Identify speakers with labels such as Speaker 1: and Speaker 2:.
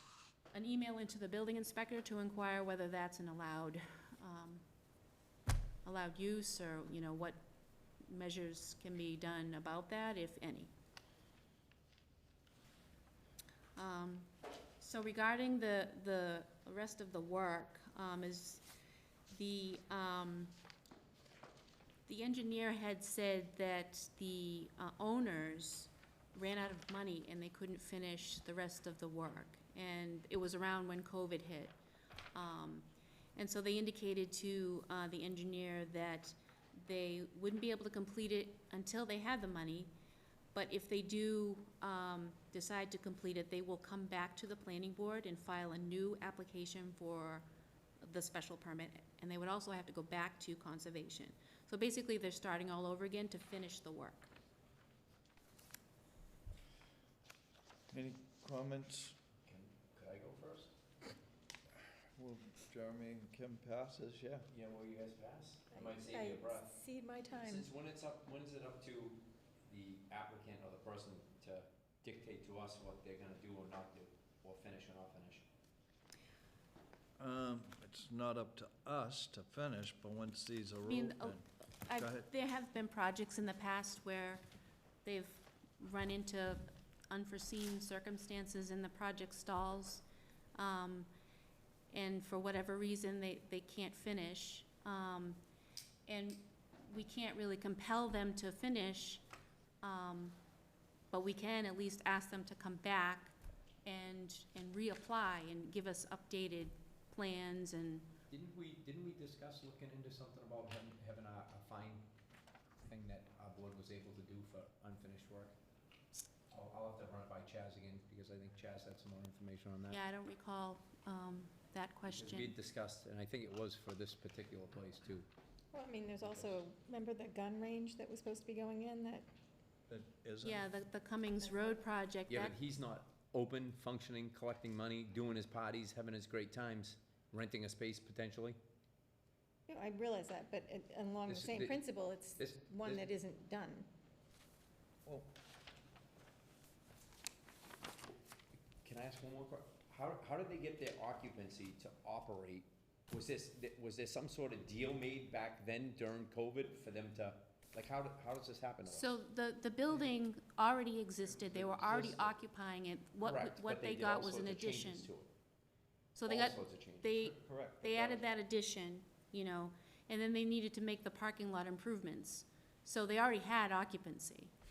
Speaker 1: an email into the building inspector to inquire whether that's an allowed, um, allowed use, or, you know, what measures can be done about that, if any. Um, So regarding the, the rest of the work, um, is the, um, the engineer had said that the uh, owners ran out of money and they couldn't finish the rest of the work. And it was around when COVID hit. Um, And so they indicated to uh, the engineer that they wouldn't be able to complete it until they had the money. But if they do um, decide to complete it, they will come back to the planning board and file a new application for the special permit. And they would also have to go back to conservation. So basically, they're starting all over again to finish the work.
Speaker 2: Any comments?
Speaker 3: Can, could I go first?
Speaker 2: Will Jeremy and Kim pass this? Yeah.
Speaker 3: Yeah, well, you guys pass. I might
Speaker 4: I
Speaker 3: save you a breath.
Speaker 4: Cede my time.
Speaker 3: Since when it's up, when is it up to the applicant or the person to dictate to us what they're gonna do or not do, or finish or not finish?
Speaker 2: Um, it's not up to us to finish, but once these are
Speaker 1: I mean,
Speaker 2: open.
Speaker 1: oh, I've-
Speaker 2: Go ahead.
Speaker 1: There have been projects in the past where they've run into unforeseen circumstances and the project stalls. um, And for whatever reason, they, they can't finish. um, And we can't really compel them to finish, um, but we can at least ask them to come back and, and reapply and give us updated plans and,
Speaker 3: Didn't we, didn't we discuss looking into something about having, having a, a fine thing that our board was able to do for unfinished work? I'll, I'll have to run it by Chaz again, because I think Chaz had some more information on that.
Speaker 1: yeah, I don't recall um, that
Speaker 3: Because
Speaker 1: question.
Speaker 3: We discussed, and I think it was for this particular place too.
Speaker 4: Well, I mean, there's also, remember the gun range that was supposed to be going in that,
Speaker 2: That isn't.
Speaker 1: Yeah, the, the Cummings Road project,
Speaker 3: Yeah,
Speaker 1: that,
Speaker 3: but he's not open, functioning, collecting money, doing his parties, having his great times, renting a space potentially.
Speaker 4: no, I realize that, but it- along the
Speaker 3: This-
Speaker 4: same
Speaker 3: thi-
Speaker 4: principle, it's
Speaker 3: This,
Speaker 4: one
Speaker 3: this-
Speaker 4: that isn't done.
Speaker 2: Well,
Speaker 3: can I ask one more question? How, how did they get their occupancy to operate? Was this, th- was there some sort of deal made back then during COVID for them to, like, how, do- how does this happen to us?
Speaker 1: so the, the building already existed, they were already
Speaker 3: Existed.
Speaker 1: occupying it, what, w-
Speaker 3: Correct, but
Speaker 1: what they
Speaker 3: did
Speaker 1: got
Speaker 3: all
Speaker 1: was an
Speaker 3: sorts of changes
Speaker 1: addition.
Speaker 3: to it,
Speaker 1: So they
Speaker 3: all
Speaker 1: got,
Speaker 3: sorts of changes.
Speaker 1: they,
Speaker 2: correct.
Speaker 1: they added that addition, you know, and then they needed to make the parking lot improvements. So they already had occupancy.